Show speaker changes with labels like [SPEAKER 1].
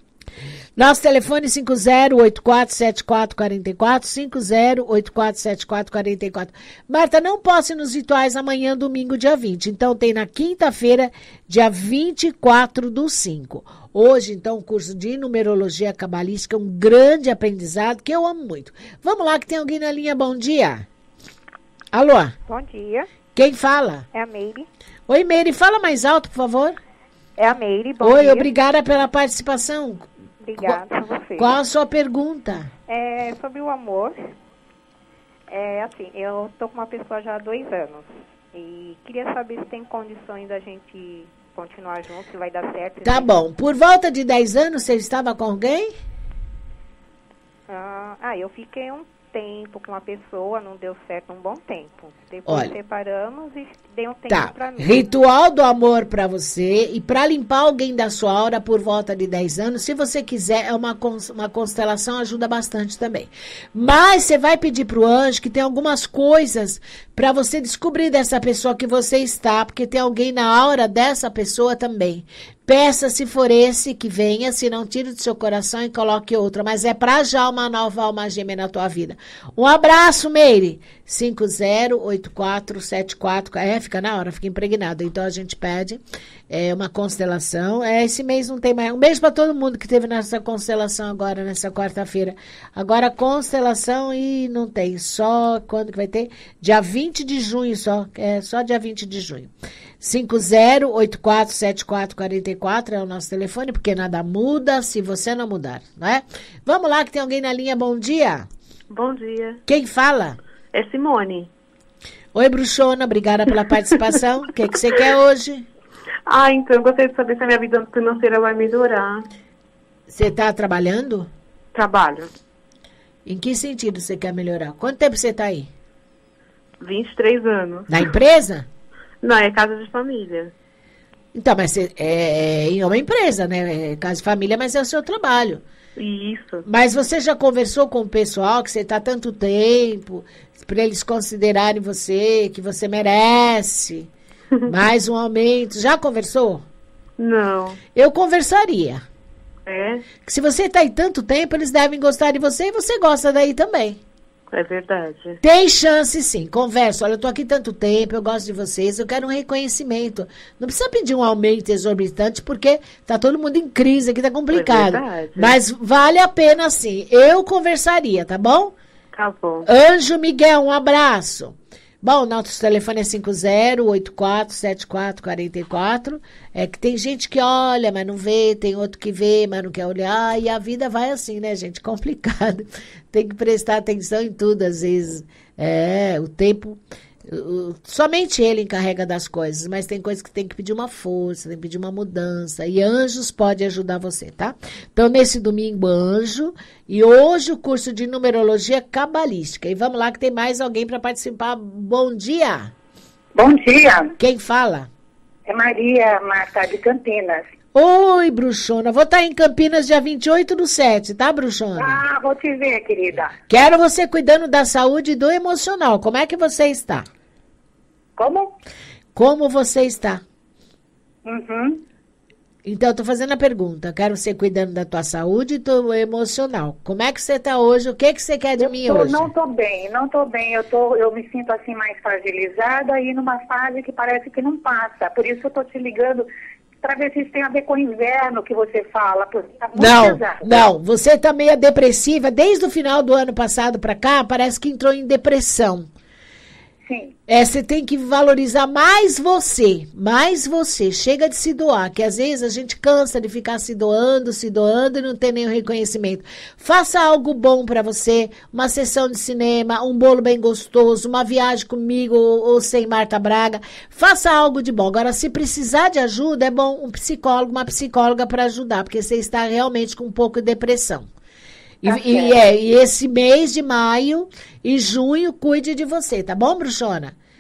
[SPEAKER 1] Nosso telefone 50847444, 50847444. Marta, não posso ir nos rituais amanhã, domingo, dia 20. Então, tem na quinta-feira, dia 24 do 5. Hoje, então, o curso de numerologia cabalística, um grande aprendizado que eu amo muito. Vamos lá, que tem alguém na linha. Bom dia. Alô?
[SPEAKER 2] Bom dia.
[SPEAKER 1] Quem fala?
[SPEAKER 2] É a Meire.
[SPEAKER 1] Oi, Meire. Fala mais alto, por favor.
[SPEAKER 2] É a Meire. Bom
[SPEAKER 1] Oi,
[SPEAKER 2] dia.
[SPEAKER 1] obrigada pela participação.
[SPEAKER 2] Obrigada a você.
[SPEAKER 1] Qual a sua pergunta?
[SPEAKER 2] É sobre o amor. É assim, eu tô com uma pessoa já há dois anos. E queria saber se tem condições da gente continuar junto, se vai dar certo.
[SPEAKER 1] Tá
[SPEAKER 2] se-
[SPEAKER 1] bom. Por volta de 10 anos, você estava com alguém?
[SPEAKER 2] Ah, ah, eu fiquei um tempo com uma pessoa, não deu certo um bom tempo. Depois
[SPEAKER 1] Olha.
[SPEAKER 2] separamos e dei um tempo
[SPEAKER 1] Tá.
[SPEAKER 2] pra mim.
[SPEAKER 1] Ritual do amor pra você e pra limpar alguém da sua aura por volta de 10 anos, se você quiser, é uma, uma constelação, ajuda bastante também. Mas você vai pedir pro anjo que tem algumas coisas pra você descobrir dessa pessoa que você está, porque tem alguém na aura dessa pessoa também. Peça se for esse que venha, se não tire do seu coração e coloque outra, mas é pra já uma nova alma gêmea na tua vida. Um abraço, Meire. 508474. É, fica na hora, fica impregnado. Então a gente pede é, uma constelação. É, esse mês não tem mais. Um beijo para todo mundo que teve nessa constelação agora, nessa quarta-feira. Agora, constelação e não tem. Só quando que vai ter? Dia 20 de junho só. É só dia 20 de junho. 50847444 é o nosso telefone, porque nada muda se você não mudar, não é? Vamos lá, que tem alguém na linha. Bom dia.
[SPEAKER 3] Bom dia.
[SPEAKER 1] Quem fala?
[SPEAKER 3] É Simone.
[SPEAKER 1] Oi, Bruxona, obrigada pela participação. O que, que você quer hoje?
[SPEAKER 3] Ah, então eu gostaria de saber se a minha vida financeira vai melhorar.
[SPEAKER 1] Você está trabalhando?
[SPEAKER 3] Trabalho.
[SPEAKER 1] Em que sentido você quer melhorar? Quanto tempo você está aí?
[SPEAKER 3] 23 anos.
[SPEAKER 1] Na empresa?
[SPEAKER 3] Não, é casa de família.
[SPEAKER 1] Então, mas você é, é uma empresa, né? É casa de família, mas é o seu trabalho.
[SPEAKER 3] Isso.
[SPEAKER 1] Mas você já conversou com o pessoal que você está tanto tempo, para eles considerarem você, que você merece mais um aumento? Já conversou?
[SPEAKER 3] Não.
[SPEAKER 1] Eu conversaria.
[SPEAKER 3] É?
[SPEAKER 1] Que se você está aí tanto tempo, eles devem gostar de você e você gosta daí também.
[SPEAKER 3] É verdade.
[SPEAKER 1] Tem chance sim, conversa. Olha, eu tô aqui tanto tempo, eu gosto de vocês, eu quero um reconhecimento. Não precisa pedir um aumento exorbitante, porque tá todo mundo em crise aqui, tá complicado.
[SPEAKER 3] É verdade.
[SPEAKER 1] Mas vale a pena sim. Eu conversaria, tá bom?
[SPEAKER 3] Tá bom.
[SPEAKER 1] Anjo Miguel, um abraço. Bom, nosso telefone é 50847444. É que tem gente que olha, mas não vê, tem outro que vê, mas não quer olhar, e a vida vai assim, né, gente? Complicado. Tem que prestar atenção em tudo, às vezes. É, o tempo. O- somente ele encarrega das coisas, mas tem coisas que tem que pedir uma força, tem que pedir uma mudança. E anjos pode ajudar você, tá? Então, nesse domingo, anjo. E hoje o curso de numerologia cabalística. E vamos lá que tem mais alguém para participar. Bom dia!
[SPEAKER 4] Bom dia,
[SPEAKER 1] Quem fala?
[SPEAKER 4] é Maria Marta de Campinas.
[SPEAKER 1] Oi, Bruxona. Vou estar em Campinas dia 28 do 7, tá, Bruxona?
[SPEAKER 4] Ah, vou te ver, querida.
[SPEAKER 1] Quero você cuidando da saúde e do emocional. Como é que você está?
[SPEAKER 4] Como?
[SPEAKER 1] Como você está?
[SPEAKER 4] Uhum.
[SPEAKER 1] Então, eu tô fazendo a pergunta. Quero você cuidando da tua saúde e do emocional. Como é que você tá hoje? O que que você quer de mim
[SPEAKER 4] Eu tô-
[SPEAKER 1] hoje?
[SPEAKER 4] não tô bem, não tô bem. Eu, tô, eu me sinto assim mais fragilizada e numa fase que parece que não passa. Por isso eu tô te ligando para ver se isso tem a ver com o inverno que você fala. Tá
[SPEAKER 1] Não,
[SPEAKER 4] pesado.
[SPEAKER 1] não. Você tá meio depressiva. Desde o final do ano passado pra cá, parece que entrou em depressão.
[SPEAKER 4] Sim.
[SPEAKER 1] É, você tem que valorizar mais você, mais você. Chega de se doar, que às vezes a gente cansa de ficar se doando, se doando e não ter nenhum reconhecimento. Faça algo bom pra você, uma sessão de cinema, um bolo bem gostoso, uma viagem comigo ou, ou sem Marta Braga. Faça algo de bom. Agora, se precisar de ajuda, é bom um psicólogo, uma psicóloga para ajudar, porque você está realmente com um pouco de depressão. E,
[SPEAKER 4] Tá
[SPEAKER 1] e, é, e esse mês de maio e junho, cuide de você, tá bom, Bruxona?